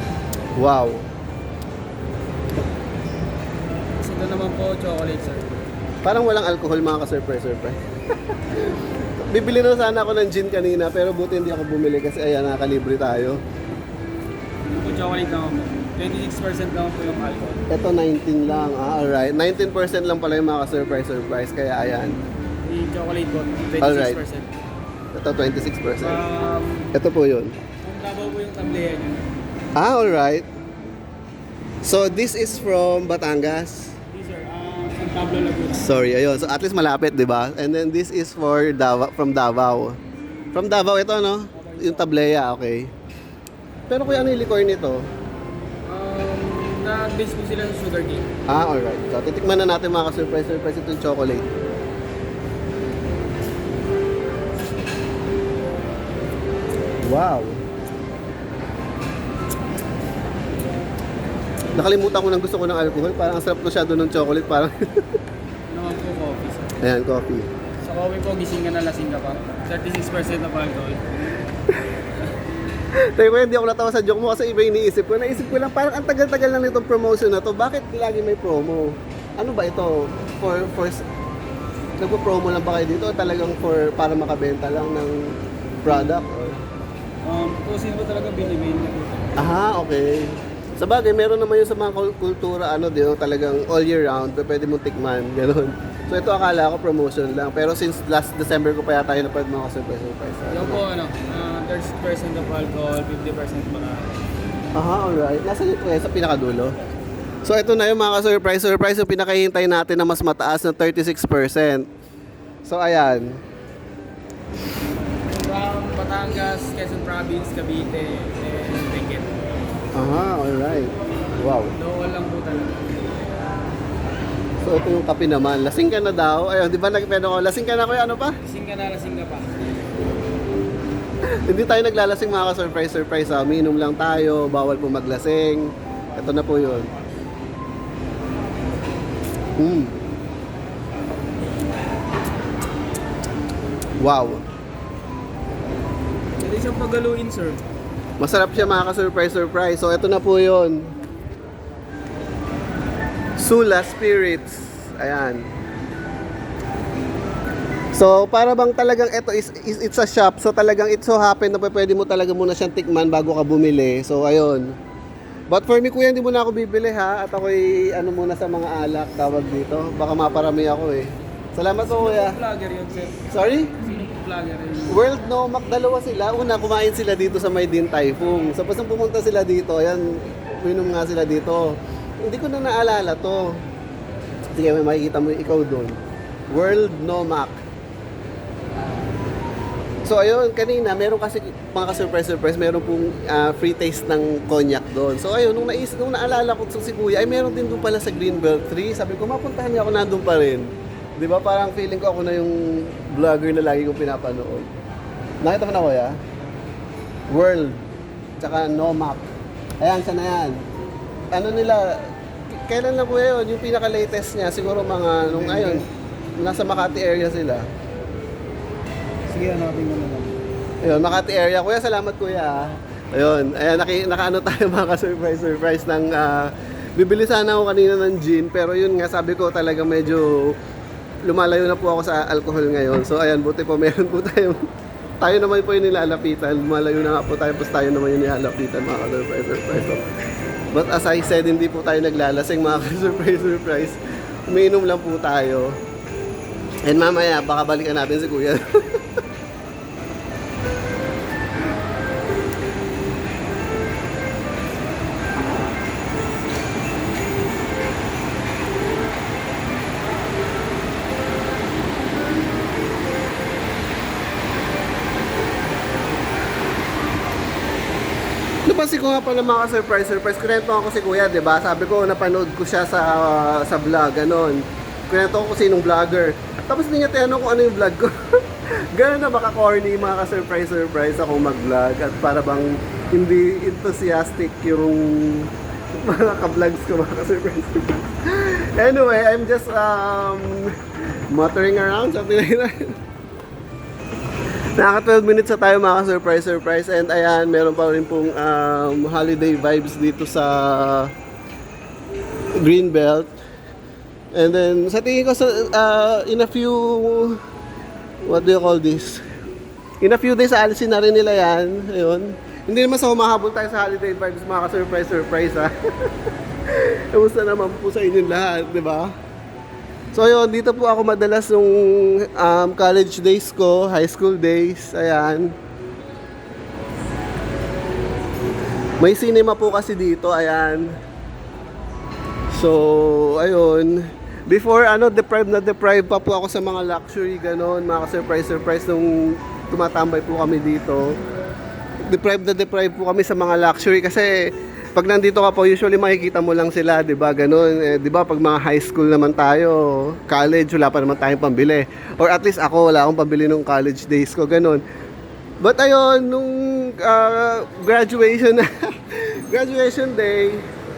Wow. Ito naman po, chocolate, sir. Parang walang alcohol mga ka-surprise, surprise. Bibili na sana ako ng gin kanina pero buti hindi ako bumili kasi ayan nakakalibre tayo. Yung chocolate naman po. 26% naman po yung alcohol. Ito 19 lang. Ah, alright. 19% lang pala yung mga surprise surprise kaya ayan. Yung chocolate po, 26%. Alright. Ito 26%. Um, Ito po 'yun. kung Davao po yung tableya niya. Ah, alright. So this is from Batangas. Yes, sir. Uh, San Pablo Laguna. Sorry, ayun. So at least malapit, 'di ba? And then this is for Davao from Davao. From Davao ito, no? Yung tableya, okay. Pero kuya ano yung liquor nito? Um, nag-base po sila sa sugar cane. Ah, alright. So, titikman na natin mga ka-surprise, surprise itong chocolate. Wow! Nakalimutan ko ng gusto ko ng alcohol. Parang ang sarap masyado ng chocolate. Parang, Ano naman po coffee, sir. ayan, coffee. Sa coffee po, gising ka na lasing ka pa. 36% na po alcohol. Tayo ko hindi ako natawa sa joke mo kasi iba yung iniisip ko. Naisip ko lang, parang ang tagal-tagal lang nitong promotion na to. Bakit lagi may promo? Ano ba ito? For, for, nagpo-promo lang ba kayo dito? O talagang for, para makabenta lang ng product? Or? Um, kung sino po talaga binimain na. Aha, okay. Sa bagay, meron naman yung sa mga kul- kultura, ano, di, talagang all year round, pe- pwede mong tikman, gano'n. So ito akala ko promotion lang. Pero since last December ko pa yata yun napad mga surprise surprise. Yung po ano, uh, 30% of alcohol, 50% baka. Aha, alright. Nasaan ito eh? Sa pinakadulo? So ito na yung mga surprise surprise yung pinakahintay natin na mas mataas na 36%. So ayan. Batangas, Quezon Province, Cavite, and Benguet. Aha, alright. Wow. Local lang po talaga. So ito yung kape naman. Lasing ka na daw. Ayun, di ba nagpedo ko? Lasing ka na kuya, ano pa? Lasing ka na, lasing ka pa. Hindi tayo naglalasing mga ka-surprise surprise ha. Minom lang tayo, bawal po maglasing. Ito na po yun. Mm. Wow. Siyang pagaluin, sir. Masarap siya mga ka-surprise surprise. So ito na po yun. Sula Spirits. Ayan. So, para bang talagang ito is, is it's a shop. So, talagang it so happen na pwede mo talaga muna siyang tikman bago ka bumili. So, ayun. But for me, kuya, hindi muna ako bibili ha. At ako'y ano muna sa mga alak tawag dito. Baka maparami ako eh. Salamat po, kuya. Vlogger yun, sir. Sorry? Vlogger. Yung... World Nomak, dalawa sila. Una, kumain sila dito sa May Din Typhoon. Tapos nung pumunta sila dito, ayan, minom nga sila dito. Hindi ko na naalala to. Sige, may makikita mo ikaw doon. World Nomak. So ayun, kanina, meron kasi mga ka-surprise surprise, meron pong ah, free taste ng cognac doon. So ayun, nung, nais, nung naalala ko to si Kuya, ay meron din doon pala sa Greenbelt 3. Sabi ko, mapuntahan niya ako nandun pa rin. Di ba parang feeling ko ako na yung vlogger na lagi kong pinapanood. Nakita mo na Kuya? World. Tsaka Nomac. Ayan, siya na yan. Ano nila, kailan na Kuya yun? Yung pinaka-latest niya, siguro mga nung ayun, nasa Makati area sila. Sige, hanapin mo na lang. Ayun, Makati area. Kuya, salamat kuya. Ayun, ayan, naki, nakaano tayo mga ka-surprise surprise ng ah, bibili sana ako kanina ng gin pero yun nga sabi ko talaga medyo lumalayo na po ako sa alcohol ngayon. So ayan, buti po meron po tayong tayo naman po yung nilalapitan. Lumalayo na nga po tayo, tapos tayo naman yung nilalapitan mga ka-surprise surprise. But as I said, hindi po tayo naglalasing mga ka-surprise surprise. Umiinom lang po tayo. And mamaya, baka balikan natin si kuya. Napansin ko nga pala mga surprise. Kwento ako si Kuya, 'di ba? Sabi ko napanood ko siya sa sa vlog ganon. Kwento ko sinong vlogger. Tapos hindi niya tinanong kung ano yung vlog ko. Ganun na baka corny mga ka-surprise surprise ako mag-vlog at para bang hindi enthusiastic yung mga ka-vlogs ko mga ka-surprise surprise. Anyway, I'm just um muttering around something like that. Nakaka 12 minutes na tayo mga surprise surprise and ayan, meron pa rin pong um, holiday vibes dito sa Greenbelt. And then sa tingin ko sa uh, in a few what do you call this? In a few days alisin na rin nila yan. Ayun. Hindi naman sa humahabol tayo sa holiday vibes mga surprise surprise ha. Kamusta naman po sa inyong lahat, di ba? So yun, dito po ako madalas nung um, college days ko, high school days, ayan. May cinema po kasi dito, ayan. So, ayun. Before, ano, deprived na deprived pa po ako sa mga luxury, ganon, mga surprise-surprise nung tumatambay po kami dito. Deprived na deprived po kami sa mga luxury kasi pag nandito ka po, usually makikita mo lang sila, 'di ba? Ganun, eh, 'di ba? Pag mga high school naman tayo, college, wala pa naman tayong pambili. Or at least ako, wala akong pambili nung college days ko, ganun. But ayun, nung ah, graduation graduation day,